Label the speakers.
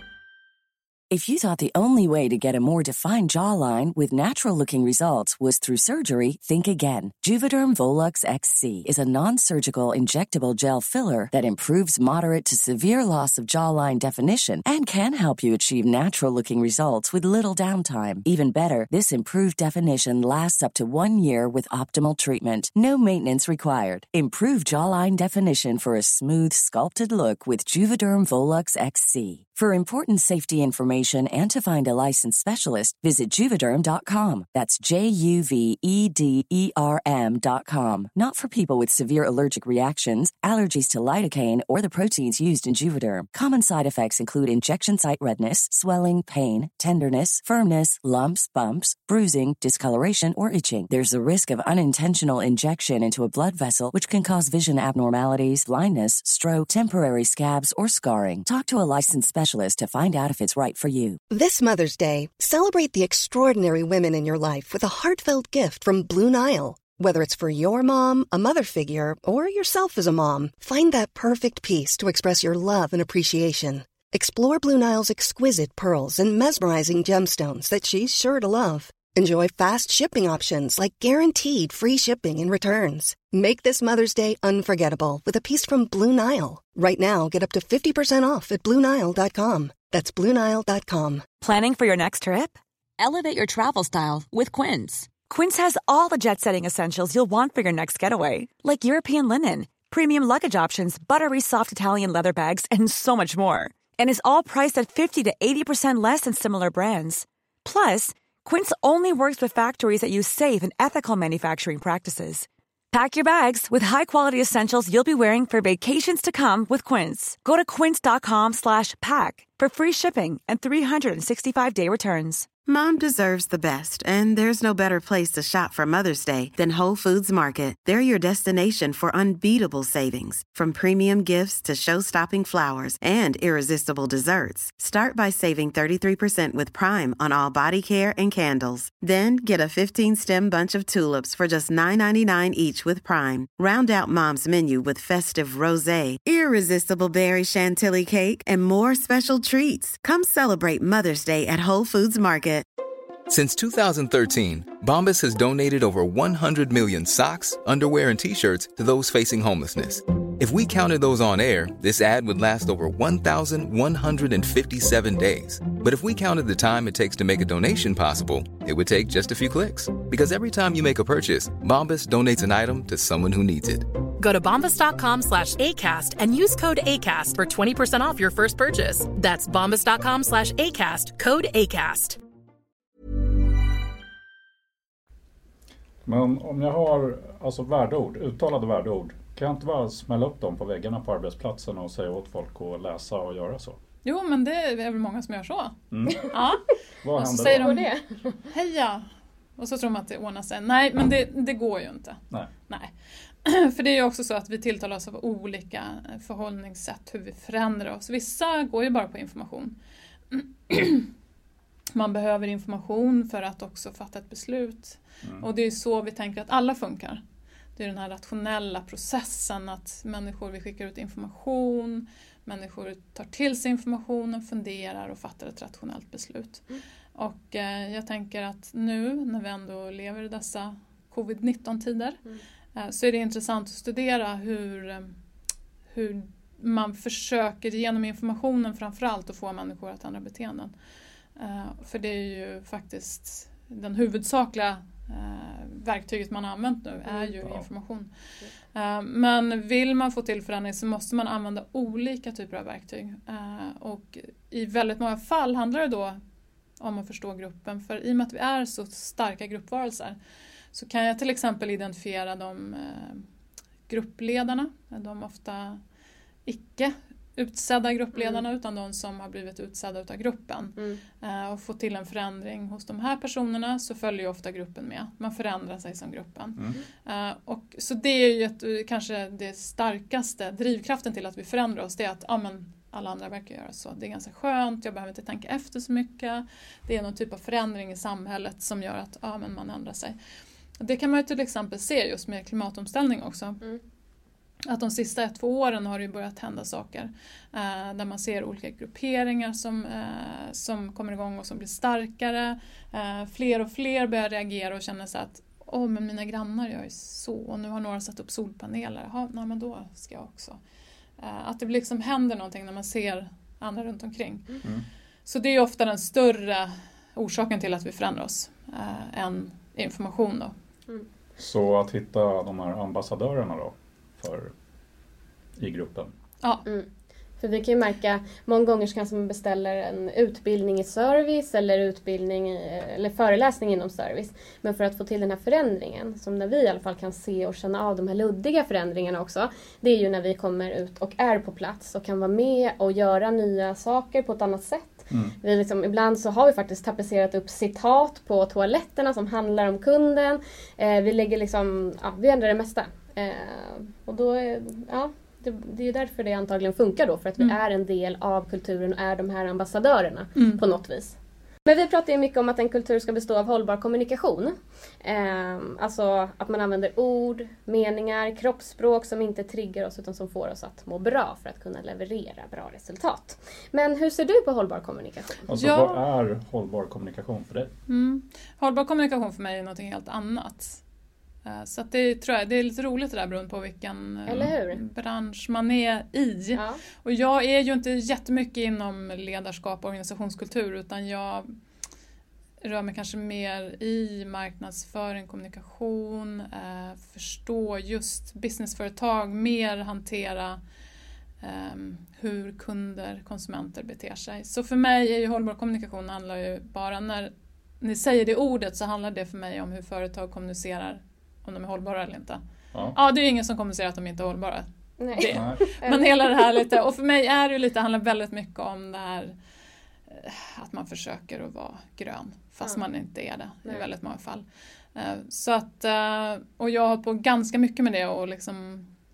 Speaker 1: If you thought the only way to get a more defined jawline with natural looking results was through surgery, think again. Juvederm Volux XC is a non surgical injectable gel filler that improves moderate to severe loss of jawline definition and can help you achieve natural looking results with little downtime. Even better, this improved definition lasts up to one year with optimal treatment. No maintenance required. Improve jawline definition for a smooth, sculpted look with Juvederm Volux XC. For important safety information and to find a licensed specialist, visit juvederm.com. That's J U V E D E R M.com. Not for people with severe allergic reactions, allergies to lidocaine, or the proteins used in Juvederm. Common side effects include injection site redness, swelling, pain, tenderness, firmness, lumps, bumps, bruising, discoloration, or itching. There's a risk of unintentional injection into a blood vessel, which can cause vision abnormalities, blindness, stroke, temporary scabs, or scarring. Talk to a licensed specialist specialist to find out if it's right for you.
Speaker 2: This Mother's Day, celebrate the extraordinary women in your life with a heartfelt gift from Blue Nile. Whether it's for your mom, a mother figure, or yourself as a mom, find that perfect piece to express your love and appreciation. Explore Blue Nile's exquisite pearls and mesmerizing gemstones that she's sure to love. Enjoy fast shipping options like guaranteed free shipping and returns. Make this Mother's Day unforgettable with a piece from Blue Nile. Right now, get up to 50% off at BlueNile.com. That's BlueNile.com.
Speaker 3: Planning for your next trip? Elevate your travel style with Quince. Quince has all the jet setting essentials you'll want for your next getaway, like European linen, premium luggage options, buttery soft Italian leather bags, and so much more. And is all priced at 50 to 80% less than similar brands. Plus, Quince only works with factories that use safe and ethical manufacturing practices. Pack your bags with high-quality essentials you'll be wearing for vacations to come with Quince. Go to quince.com slash pack for free shipping and 365-day returns.
Speaker 4: Mom deserves the best, and there's no better place to shop for Mother's Day than Whole Foods Market. They're your destination for unbeatable savings, from premium gifts to show-stopping flowers and irresistible desserts. Start by saving 33% with Prime on all body care and candles. Then get a 15-stem bunch of tulips for just $9.99 each with Prime. Round out Mom's menu with festive rosé, irresistible berry chantilly cake, and more special treats. Come celebrate Mother's Day at Whole Foods Market.
Speaker 5: Since 2013, Bombas has donated over 100 million socks, underwear, and t shirts to those facing homelessness. If we counted those on air, this ad would last over 1,157 days. But if we counted the time it takes to make a donation possible, it would take just a few clicks. Because every time you make a purchase, Bombas donates an item to someone who needs it.
Speaker 6: Go to bombas.com slash ACAST and use code ACAST for 20% off your first purchase. That's bombas.com slash ACAST, code ACAST.
Speaker 7: Men om jag har alltså värdeord, uttalade värdeord, kan jag inte bara smälla upp dem på väggarna på arbetsplatsen och säga åt folk att läsa och göra så?
Speaker 8: Jo, men det är väl många som gör så.
Speaker 7: Mm.
Speaker 8: Ja.
Speaker 7: Vad
Speaker 8: Och så
Speaker 7: händer
Speaker 8: säger
Speaker 7: då?
Speaker 8: de
Speaker 9: det?
Speaker 8: heja! Och så tror man att det ordnar sig. Nej, men det, det går ju inte.
Speaker 7: Nej.
Speaker 8: Nej. För det är ju också så att vi tilltalar oss av olika förhållningssätt, hur vi förändrar oss. Vissa går ju bara på information. Man behöver information för att också fatta ett beslut.
Speaker 7: Mm.
Speaker 8: Och det är så vi tänker att alla funkar. Det är den här rationella processen att människor, vi skickar ut information, människor tar till sig informationen, funderar och fattar ett rationellt beslut. Och eh, jag tänker att nu när vi ändå lever i dessa covid-19-tider eh, så är det intressant att studera hur, eh, hur man försöker genom informationen framförallt att få människor att ändra beteenden. Eh, för det är ju faktiskt den huvudsakliga eh, verktyget man har använt nu är ju
Speaker 7: Ja.
Speaker 8: information. Eh, Men vill man få till förändring så måste man använda olika typer av verktyg. Och i väldigt många fall handlar det då om att förstå gruppen. För i och med att vi är så starka gruppvarelser så kan jag till exempel identifiera de gruppledarna, de ofta icke utsedda gruppledarna utan de som har blivit utsedda utav gruppen.
Speaker 9: Mm.
Speaker 8: Eh, och få till en förändring hos de här personerna så följer ju ofta gruppen med. Man förändrar sig som gruppen.
Speaker 7: Mm.
Speaker 8: Eh, och, så det är ju ett, eh, kanske det starkaste drivkraften till att vi förändrar oss. Det är att men alla andra verkar göra så. Det är ganska skönt, jag behöver inte tänka efter så mycket. Det är någon typ av förändring i samhället som gör att men man ändrar sig. Det kan man ju till exempel se just med klimatomställning också.
Speaker 9: Mm.
Speaker 8: Att de sista ett, två åren har det ju börjat hända saker. Eh, där man ser olika grupperingar som, eh, som kommer igång och som blir starkare. Eh, fler och fler börjar reagera och känner så att Åh, men mina grannar gör ju så och nu har några satt upp solpaneler. Jaha, nej, men då ska jag också. Eh, att det liksom händer någonting när man ser andra runt omkring.
Speaker 7: Mm.
Speaker 8: Så det är ofta den större orsaken till att vi förändrar oss eh, än information. Då.
Speaker 7: Så att hitta de här ambassadörerna då för, i gruppen.
Speaker 8: Ja,
Speaker 9: Mm. För vi kan ju märka, många gånger så kanske man beställer en utbildning i service eller utbildning i, eller föreläsning inom service. Men för att få till den här förändringen, som när vi i alla fall kan se och känna av de här luddiga förändringarna också. Det är ju när vi kommer ut och är på plats och kan vara med och göra nya saker på ett annat sätt.
Speaker 7: Mm.
Speaker 9: Vi liksom, ibland så har vi faktiskt tapetserat upp citat på toaletterna som handlar om kunden. Eh, vi lägger liksom, ja, vi ändrar det mesta. Eh, och då, ja, det, det är därför det antagligen funkar då, för att vi
Speaker 8: Mm.
Speaker 9: är en del av kulturen och är de här ambassadörerna
Speaker 8: Mm.
Speaker 9: på något vis. Men vi pratar ju mycket om att en kultur ska bestå av hållbar kommunikation. Eh, alltså att man använder ord, meningar, kroppsspråk som inte triggar oss utan som får oss att må bra för att kunna leverera bra resultat. Men hur ser du på hållbar kommunikation?
Speaker 7: Alltså
Speaker 8: Ja.
Speaker 7: vad är hållbar kommunikation för dig?
Speaker 8: Mm. Hållbar kommunikation för mig är något helt annat. Eh, Så det, tror jag, det är lite roligt det där beroende på vilken eh, bransch man är i.
Speaker 9: Ja.
Speaker 8: Och jag är ju inte jättemycket inom ledarskap och organisationskultur utan jag rör mig kanske mer i marknadsföring, kommunikation, eh, förstå just businessföretag, mer hantera eh, hur kunder, konsumenter beter sig. Så för mig är ju hållbar kommunikation handlar ju bara när ni säger det ordet så handlar det för mig om hur företag kommunicerar om de är hållbara eller inte.
Speaker 7: Ja.
Speaker 8: Ja, det är ju ingen som kommunicerar att de inte är hållbara.
Speaker 9: Nej.
Speaker 8: Det. Men hela det här lite, och för mig är det lite, handlar väldigt mycket om det här eh, att man försöker att vara grön fast
Speaker 9: Ja.
Speaker 8: man inte är det
Speaker 9: Nej.
Speaker 8: i väldigt många fall. Eh, Så att, eh, och jag har hållit på ganska mycket med det och liksom